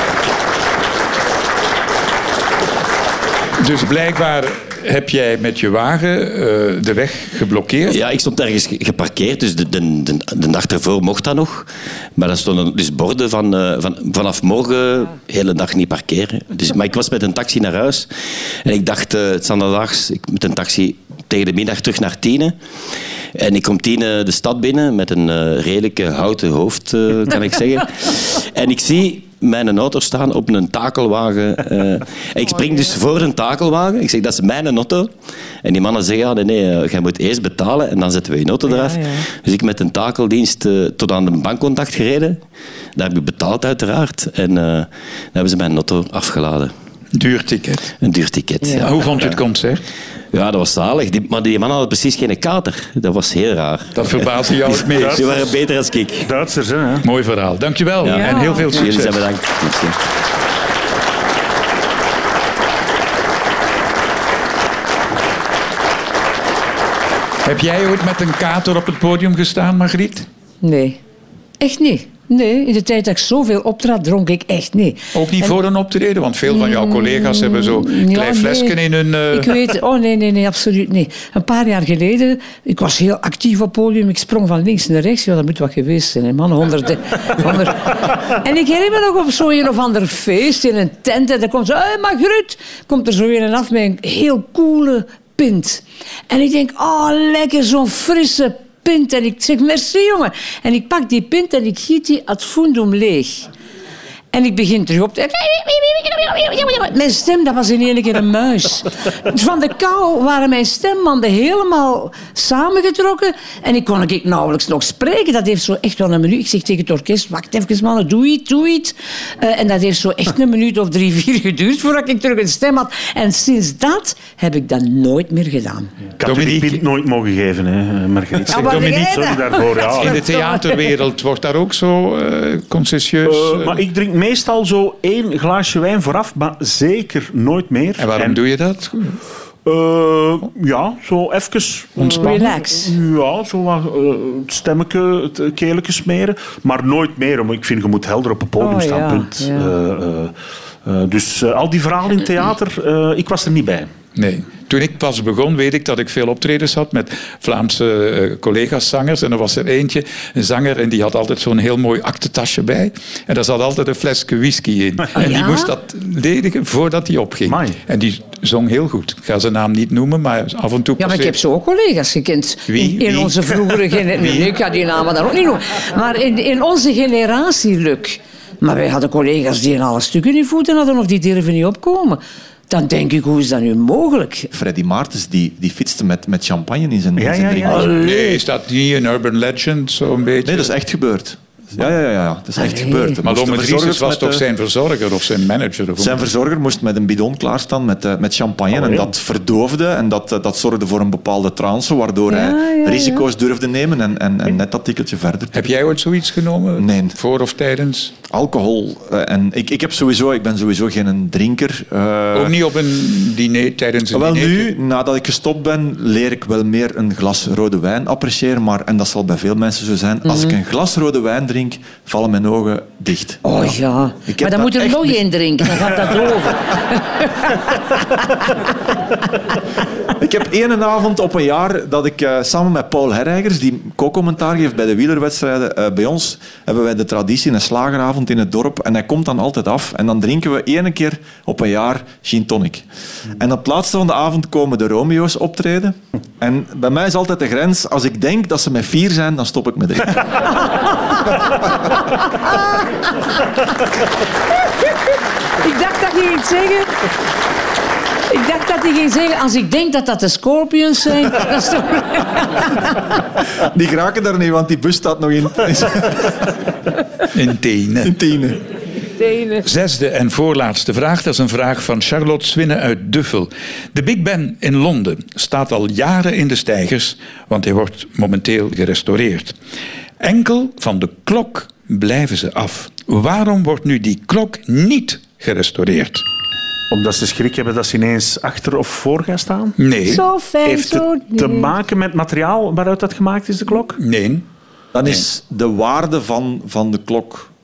Dus blijkbaar heb jij met je wagen eh, de weg geblokkeerd. Ja, ik stond ergens ge- geparkeerd, dus de, de, de, de dag ervoor mocht dat nog. Maar daar stonden dus borden van, eh, van vanaf morgen de hele dag niet parkeren. Dus, maar ik was met een taxi naar huis en ik dacht, eh, het zondags, ik moet een taxi tegen de middag terug naar Tiene. En ik kom Tiene de stad binnen met een eh, redelijke houten hoofd, eh, kan ik zeggen. En ik zie mijn auto staan op een takelwagen. eh. En ik spring dus voor een takelwagen. Ik zeg, dat is mijn auto. En die mannen zeggen, ja, nee, nee, eh, jij moet eerst betalen en dan zetten we je auto eraf. Dus ik met een takeldienst eh, tot aan de bankcontact gereden. Daar heb ik betaald uiteraard. En eh, dan hebben ze mijn auto afgeladen. Duur ticket. Een duur ticket. Ja. Hoe vond je het concert? Ja, dat was zalig. Die, maar die mannen hadden precies geen kater. Dat was heel raar. Dat verbaasde jou het meest. Die waren beter als ik. Duitsers, hè? Mooi verhaal. Dankjewel Ja. en heel veel Jullie succes. zijn bedankt. Merci. Heb jij ooit met een kater op het podium gestaan, Margriet? Nee. Echt niet. Nee, in de tijd dat ik zoveel optrad, dronk ik echt niet. Ook niet voor een optreden, want veel van jouw collega's hebben zo Mm, Ja, klein nee. flesken in hun... eh, Ik weet... Oh, nee, nee, nee, absoluut niet. Een paar jaar geleden, ik was heel actief op podium. Ik sprong van links naar rechts. Ja, dat moet wat geweest zijn, hè, man. 100, 100. En ik herinner me nog op zo'n of ander feest in een tent. En dan komt zo... Hé, hey, Margriet! Komt er zo weer een af met een heel coole pint. En ik denk, oh, lekker, zo'n frisse pint. En ik zeg, merci, jongen. En ik pak die pint en ik giet die ad fundum leeg. En ik begin terug op te... Mijn stem, dat was in één keer een muis. Van de kou waren mijn stembanden helemaal samengetrokken. En ik kon ik nauwelijks nog spreken. Dat heeft zo echt wel een minuut... Ik zeg tegen het orkest, wacht even mannen, doe iets, doe iets. Eh, en dat heeft zo echt een minuut of drie, vier geduurd voordat ik terug een stem had. En sinds dat heb ik dat nooit meer gedaan. Ik had u die Dominique. pint nooit mogen geven, hè, eh, Margriet. Ja, maar Dominique, jij sorry Ah, dat. daarvoor. Ja. In de theaterwereld wordt daar ook zo eh, concessieus... Eh, eh, maar ik drink meestal zo één glaasje wijn vooraf, maar zeker nooit meer. En waarom doe je dat? Eh, ja, zo even... eh, Ontspannen. Relax. Ja, zo wat eh, het stemmetje, het eh, keeltje smeren. Maar nooit meer, omdat ik vind, je moet helder op het podium Oh, staan, ja, punt. ja. Eh, eh, eh, dus eh, al die verhalen in het theater, eh, ik was er niet bij. Nee. Toen ik pas begon, weet ik dat ik veel optredens had met Vlaamse eh, collega's-zangers. En er was er eentje, een zanger, en die had altijd zo'n heel mooi aktentasje bij. En daar zat altijd een flesje whisky in. En die ja? moest dat ledigen voordat hij opging. Amai. En die zong heel goed. Ik ga zijn naam niet noemen, maar af en toe... Ja, maar ik heb passeert- zo ook collega's gekend. Wie? In, in Wie? onze vroegere generatie. Nee, ik ga die namen dan ook niet noemen. Maar in, in onze generatie, Luc. Maar wij hadden collega's die in alle stukken hun voeten hadden of die durven niet opkomen. Dan denk ik, hoe is dat nu mogelijk? Freddy Maartens die, die fietste met, met champagne in zijn, in Ja, zijn ja, ja. drinkglas. Nee, is dat niet een urban legend, zo'n beetje? Nee, dat is echt gebeurd. Ja, ja, ja, ja. dat is echt Allee. gebeurd. Er maar moesten Lomme Drieses verzorgers was met, toch eh, zijn verzorger of zijn manager? Of hoe Zijn verzorger moest met een bidon klaarstaan met, eh, met champagne. en Allee. dat verdoofde en dat, eh, dat zorgde voor een bepaalde trance, waardoor hij risico's durfde nemen en, en, en net dat tikkeltje verder. Heb jij ooit zoiets genomen? Nee. Voor of tijdens? Alcohol. eh, en ik, ik, heb sowieso, ik ben sowieso geen drinker. eh, Ah, Ook niet op een diner, tijdens een Wel diner? nu, nadat ik gestopt ben, leer ik wel meer een glas rode wijn appreciëren. Maar, en dat zal bij veel mensen zo zijn, als Mhm. ik een glas rode wijn drink, vallen mijn ogen dicht. Oh ja. Ik heb Maar dan dat moet er echt nog mis- één drinken, dan gaat dat over. Ik heb één avond op een jaar dat ik eh, samen met Paul Herreigers, die co-commentaar geeft bij de wielerwedstrijden, eh, bij ons hebben wij de traditie een slageravond in het dorp. En hij komt dan altijd af. En dan drinken we één keer op een jaar gin tonic. En op het laatste van de avond komen de Romeo's optreden. En bij mij is altijd de grens, als ik denk dat ze met vier zijn, dan stop ik met drinken. Ik dacht dat je ging zeggen... Ik dacht dat hij ging zeggen, als ik denk dat dat de Scorpions zijn, dan is toch... Die geraken daar niet, want die bus staat nog in, In tenen. in tienen. Zesde en voorlaatste vraag. Dat is een vraag van Charlotte Swinne uit Duffel. De Big Ben in Londen staat al jaren in de stijgers, want hij wordt momenteel gerestaureerd. Enkel van de klok blijven ze af. Waarom wordt nu die klok niet gerestaureerd? Eh, Omdat ze schrik hebben dat ze ineens achter of voor gaan staan. Nee. Zo fijn, Heeft zo het te maken met materiaal waaruit dat gemaakt is, de klok? Nee. Dan is de waarde van, van de klok.